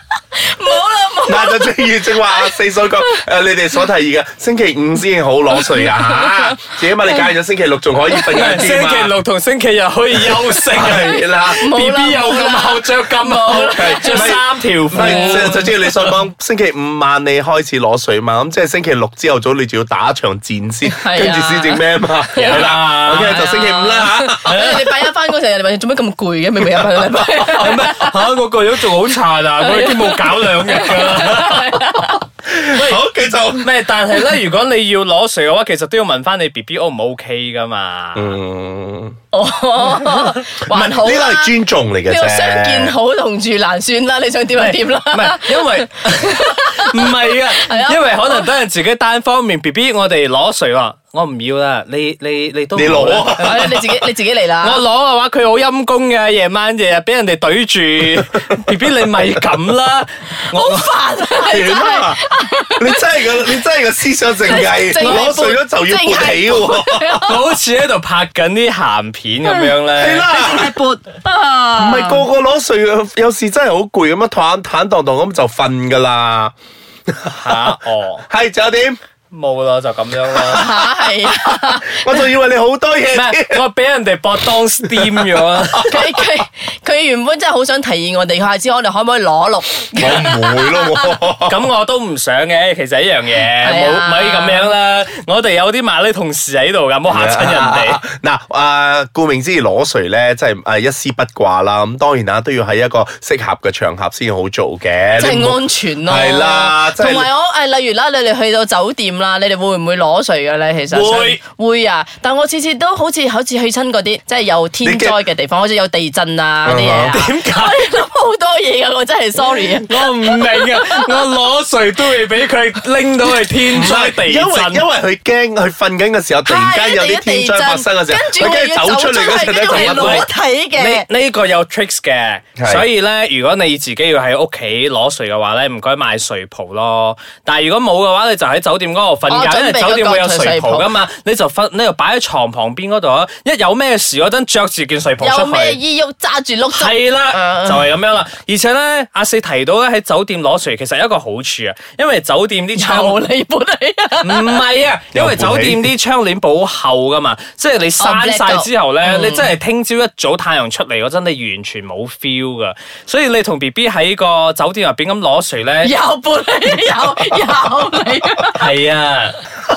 唔好啦，唔好嗱就正如正話阿四所講，誒你哋所提議嘅星期五先好攞税啊嚇，最起碼你揀咗星期六仲可以瞓晏星啲啊嘛期六同星期日可以休息啊！係啦。冇 B 啦 B 又咁厚着咁厚，着三條唔係，褲。就就正如你所講，星期五晚你開始攞水嘛，咁即係星期六朝頭早你就要打一場戰先，係啊跟住先至咩嘛，係啦係啊，OK 就星期五啦嚇。你禮拜一翻工成日，你問做咩咁攰嘅？明明有份禮拜。係咩？嚇！我個樣仲好 殘啊！我已經冇搞兩日㗎啦。好，繼續。咩？但係咧，如果你要攞水嘅話，其實都要問翻你 B B O 唔 O K 㗎嘛。嗯，哦，還好呢個啦係。尊重嚟嘅呢啫。個相見好啊同住難，算啦，你想點就點啦。唔係，因 為唔係係啊啊，因為可能都係自己單方面。B B，我哋攞水話，我唔要啦，你你你都唔你好啦攞啊係啊你自己你自己嚟我攞啦。嘅話，佢好陰功嘅，夜晚日日俾人哋懟住。B B，你咪咁啦，我點啊？你真係個你真係個思想正義，正義攞碎咗就要撥起喎。啊我好似喺度拍緊啲鹹片咁樣 係咧。啦，唔啊係個個攞碎，有時真係好攰咁樣坦坦蕩蕩咁就瞓噶啦。嚇，哦，係仲有點？冇啦，就咁樣 啦。嚇係啊！我仲以為你好多嘢唔 添。係，我俾人哋搏當 steam 咗啊啦。佢佢佢原本真係好想提議我哋，下次我哋可唔可以攞六？我唔會 咯，我 咁我都唔想嘅，其實一樣嘢，係冇啊咪咁樣啦。我哋有啲麻利同事喺度噶，唔好嚇親人 哋。。嗱，啊，顧名思義攞誰咧，即係誒一絲不掛啦。咁當然啦，都要喺一個適合嘅場合先好做嘅。即你係唔好安全咯，係啦即係同埋我誒，例如啦，你哋去到酒店啦，你哋會唔會攞水嘅咧？其實會會啊，但我次次都好似好似去親嗰啲即係有天災嘅地方，好似有地震啊嗯嗰啲嘢 啊，點解我哋諗好多嘢㗎，我真係 sorry 啊！我唔明啊！我攞水都會俾佢拎到去天災地因為因震。為佢驚佢瞓緊嘅時候，突然間有啲天災發生嘅時候，跟佢住我驚要走走出出嚟嚟嗰嗰陣陣咧咧就就一一路路睇嘅。呢呢個有 tricks 嘅，係所以咧，如果你自己要喺屋企攞睡嘅話咧，唔該買睡袍咯。但係如果冇嘅話，你就喺酒店嗰度瞓哦覺，因為準備嗰個酒店會有睡袍睡袍噶嘛，你就瞓，你就擺喺床旁邊嗰度啊。一有咩事嗰陣，着住件睡袍有出咩去。衣喐揸住碌竹，係啦，嗯就係咁樣啦。而且咧，阿四提到咧喺酒店攞水，其實有一個好處啊，因為酒店啲窗求唔你本嚟啊！係 啊，因為酒店啲窗簾保厚噶嘛，即係你閂晒之後咧，哦，black 到你真係聽朝一早太陽出嚟嗰陣，你完全冇 feel 噶。所以你同 B B 喺個酒店入邊咁攞水咧，有本嚟，有有你啊！係啊，